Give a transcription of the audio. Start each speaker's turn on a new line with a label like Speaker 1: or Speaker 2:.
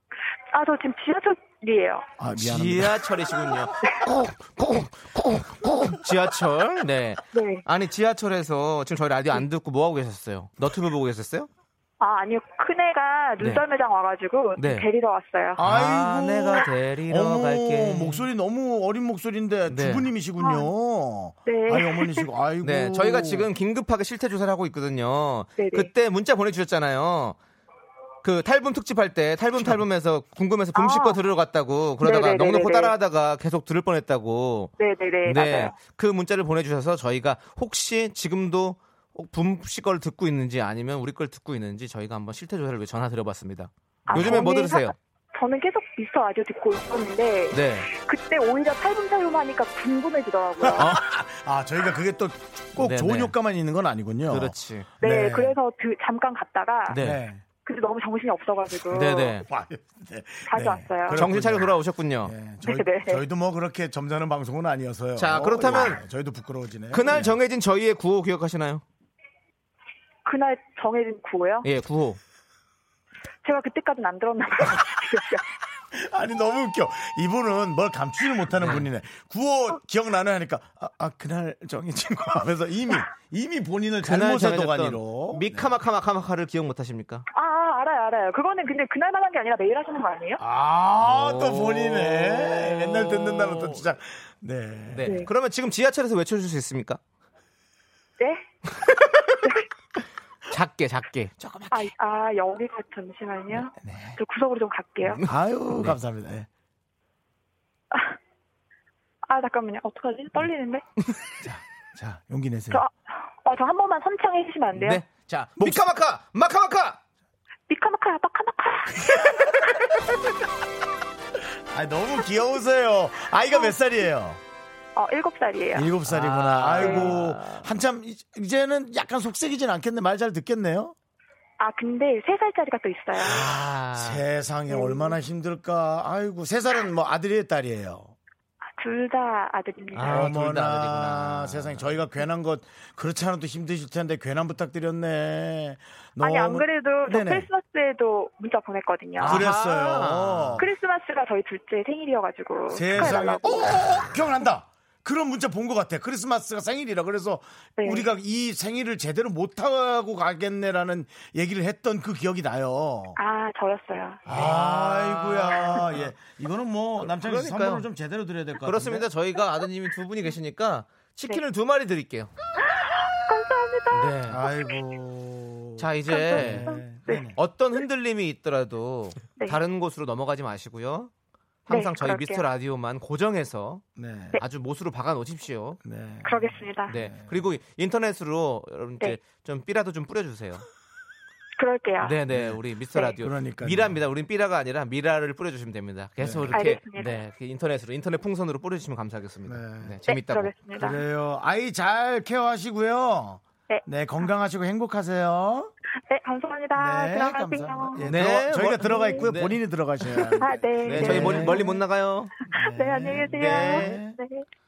Speaker 1: 아, 저 지금 지하철이에요.
Speaker 2: 아, 미안합니다.
Speaker 3: 지하철이시군요. 지하철. 네.
Speaker 1: 네.
Speaker 3: 아니 지하철에서 지금 저희 라디오 안 듣고 뭐 하고 계셨어요? 너튜브 보고 계셨어요?
Speaker 1: 아, 아니요. 큰애가 눈썰 매장 와가지고
Speaker 3: 네.
Speaker 1: 데리러 왔어요.
Speaker 3: 아,
Speaker 2: 아이고.
Speaker 3: 내가 데리러
Speaker 2: 어머,
Speaker 3: 갈게.
Speaker 2: 목소리 너무 어린 목소리인데
Speaker 3: 네.
Speaker 2: 주부님이시군요.
Speaker 1: 네.
Speaker 2: 아니 어머니시고 아이고.
Speaker 3: 네, 저희가 지금 긴급하게 실태 조사를 하고 있거든요.
Speaker 1: 네네.
Speaker 3: 그때 문자 보내주셨잖아요. 그 탈붐 특집 할 때 탈붐 탈붐해서 궁금해서 붐씨껏
Speaker 1: 아.
Speaker 3: 들으러 갔다고 그러다가
Speaker 1: 네네네네네.
Speaker 3: 넉넉고 따라하다가 계속 들을 뻔했다고.
Speaker 1: 네네 네. 맞아요.
Speaker 3: 그 문자를 보내주셔서 저희가 혹시 지금도 붐씨 걸 듣고 있는지 아니면 우리 걸 듣고 있는지 저희가 한번 실태 조사를 위해 전화 드려봤습니다.
Speaker 1: 아,
Speaker 3: 요즘에 뭐 들으세요?
Speaker 1: 사- 저는 계속 미스터 라디오 듣고 있었는데
Speaker 3: 네.
Speaker 1: 그때 오히려 탈붐탈붐 하니까 궁금해지더라고요.
Speaker 2: 아 저희가 그게 또꼭
Speaker 3: 네,
Speaker 2: 좋은
Speaker 3: 네.
Speaker 2: 효과만 있는 건 아니군요.
Speaker 3: 그렇지.
Speaker 1: 네,
Speaker 2: 네.
Speaker 1: 그래서 드- 잠깐 갔다가
Speaker 3: 네.
Speaker 2: 네.
Speaker 1: 근데 너무 정신이 없어가지고
Speaker 3: 네네.
Speaker 2: 와, 네.
Speaker 1: 다시
Speaker 2: 네.
Speaker 1: 왔어요.
Speaker 2: 그렇군요.
Speaker 3: 정신 차리고 돌아오셨군요.
Speaker 2: 네, 저희,
Speaker 1: 네네.
Speaker 2: 저희도 뭐 그렇게 점잖은 방송은 아니어서요.
Speaker 3: 자, 그렇다면
Speaker 2: 예, 저희도 부끄러워지네요.
Speaker 3: 그날
Speaker 2: 네.
Speaker 3: 정해진 저희의 구호 기억하시나요?
Speaker 1: 그날 정해진 구호요?
Speaker 3: 예, 구호.
Speaker 1: 제가 그때까지는 안 들었나 봐요.
Speaker 2: 아니 너무 웃겨. 이분은 뭘 감추지를 못하는 분이네. 구호 기억나는 하니까 아, 아, 그날 정해진 거 하면서 이미 이미 본인을 잘못의 도가니로
Speaker 3: 미카마카마카마카를 기억 못 하십니까?
Speaker 1: 아, 알아요, 알아요. 그거는 근데 그날만 한 게 아니라 매일 하시는 거 아니에요?
Speaker 2: 아, 또
Speaker 3: 오.
Speaker 2: 본인의 맨날 듣는다는 또 진짜 네.
Speaker 3: 네.
Speaker 1: 네.
Speaker 3: 그러면 지금 지하철에서 외쳐줄 수 있습니까?
Speaker 1: 네?
Speaker 3: 작게, 작게.
Speaker 1: 아, 아 여기가 잠시만요.
Speaker 2: 네.
Speaker 1: 저 구석으로 좀 갈게요.
Speaker 2: 아유 감사합니다. 예.
Speaker 1: 아, 잠깐만요. 어떡하지? 떨리는데?
Speaker 2: 자 용기 내세요.
Speaker 1: 저, 어, 저한 번만 선창해 주시면 안 돼요?
Speaker 3: 네. 자, 미카마카! 마카마카!
Speaker 1: 미카마카, 마카마카.
Speaker 2: 아 너무 귀여우세요. 아이가 몇 살이에요?
Speaker 1: 어, 일곱 살이에요.
Speaker 2: 일곱 살이구나.
Speaker 3: 아.
Speaker 2: 아이고 한참 이- 이제는 약간 속색이진 않겠네. 말 잘 듣겠네요.
Speaker 1: 아, 근데 세 살짜리가 또 있어요.
Speaker 3: 아.
Speaker 2: 세상에
Speaker 1: 네.
Speaker 2: 얼마나 힘들까. 아이고 세 살은 뭐 아들이에요, 딸이에요.
Speaker 1: 둘다 아들입니다.
Speaker 3: 아, 둘다
Speaker 2: 어머나
Speaker 3: 아들이구나.
Speaker 2: 세상에 저희가 괜한 것 그렇지 않아도 힘드실 텐데 괜한 부탁드렸네.
Speaker 1: 아니, 안
Speaker 2: 너무-
Speaker 1: 그래도. 크리스마스에도 문자 보냈거든요.
Speaker 3: 아.
Speaker 2: 그랬어요.
Speaker 1: 크리스마스가 저희 둘째 생일이어가지고.
Speaker 2: 세상에
Speaker 1: 축하해달라고.
Speaker 2: 오 기억난다. 그런 문자 본 것 같아. 크리스마스가 생일이라 그래서
Speaker 1: 네.
Speaker 2: 우리가 이 생일을 제대로 못 하고 가겠네라는 얘기를 했던 그 기억이 나요.
Speaker 1: 아, 저였어요.
Speaker 2: 아이고야. 예. 이거는 뭐 남창희 씨. 선물을 좀 제대로 드려야 될 것 같아요.
Speaker 3: 그렇습니다. 저희가 아드님이 두 분이 계시니까 치킨을 두 마리 드릴게요. 감사합니다.
Speaker 2: 아이고.
Speaker 3: 네. 자, 이제
Speaker 2: 네. 네네.
Speaker 3: 어떤 흔들림이 있더라도
Speaker 1: 네.
Speaker 3: 다른 곳으로 넘어가지 마시고요. 항상
Speaker 1: 네,
Speaker 3: 저희
Speaker 1: 그럴게요.
Speaker 3: 미스터 라디오만 고정해서
Speaker 2: 네.
Speaker 3: 아주 못으로 박아 놓으십시오.
Speaker 2: 네.
Speaker 1: 그러겠습니다.
Speaker 3: 네. 그리고 인터넷으로 여러분 이제
Speaker 1: 네.
Speaker 3: 좀 삐라도 좀 뿌려주세요.
Speaker 1: 그럴게요.
Speaker 3: 네, 네. 우리 미스터
Speaker 1: 네.
Speaker 3: 라디오.
Speaker 2: 그러니까요.
Speaker 3: 미라입니다. 우린 삐라가 아니라 미라를 뿌려주시면 됩니다. 계속
Speaker 2: 네.
Speaker 3: 이렇게
Speaker 1: 알겠습니다.
Speaker 3: 네, 그 인터넷으로 인터넷 풍선으로 뿌려주시면 감사하겠습니다.
Speaker 2: 네.
Speaker 3: 네,
Speaker 1: 네,
Speaker 3: 재밌다고.
Speaker 1: 그러겠습니다.
Speaker 2: 그래요. 아이 잘 케어하시고요.
Speaker 1: 네.
Speaker 2: 건강하시고 행복하세요.
Speaker 1: 네, 감사합니다. 들어가세요.
Speaker 2: 감사합니다. 예,
Speaker 3: 네,
Speaker 2: 들어가- 저희가
Speaker 3: 뭐-
Speaker 2: 들어가 있고요.
Speaker 3: 네.
Speaker 2: 본인이 들어가셔야 합니다.
Speaker 1: 아, 네.
Speaker 3: 네, 저희 멀리, 멀리 못 나가요.
Speaker 1: 네, 안녕히 계세요.
Speaker 2: 네.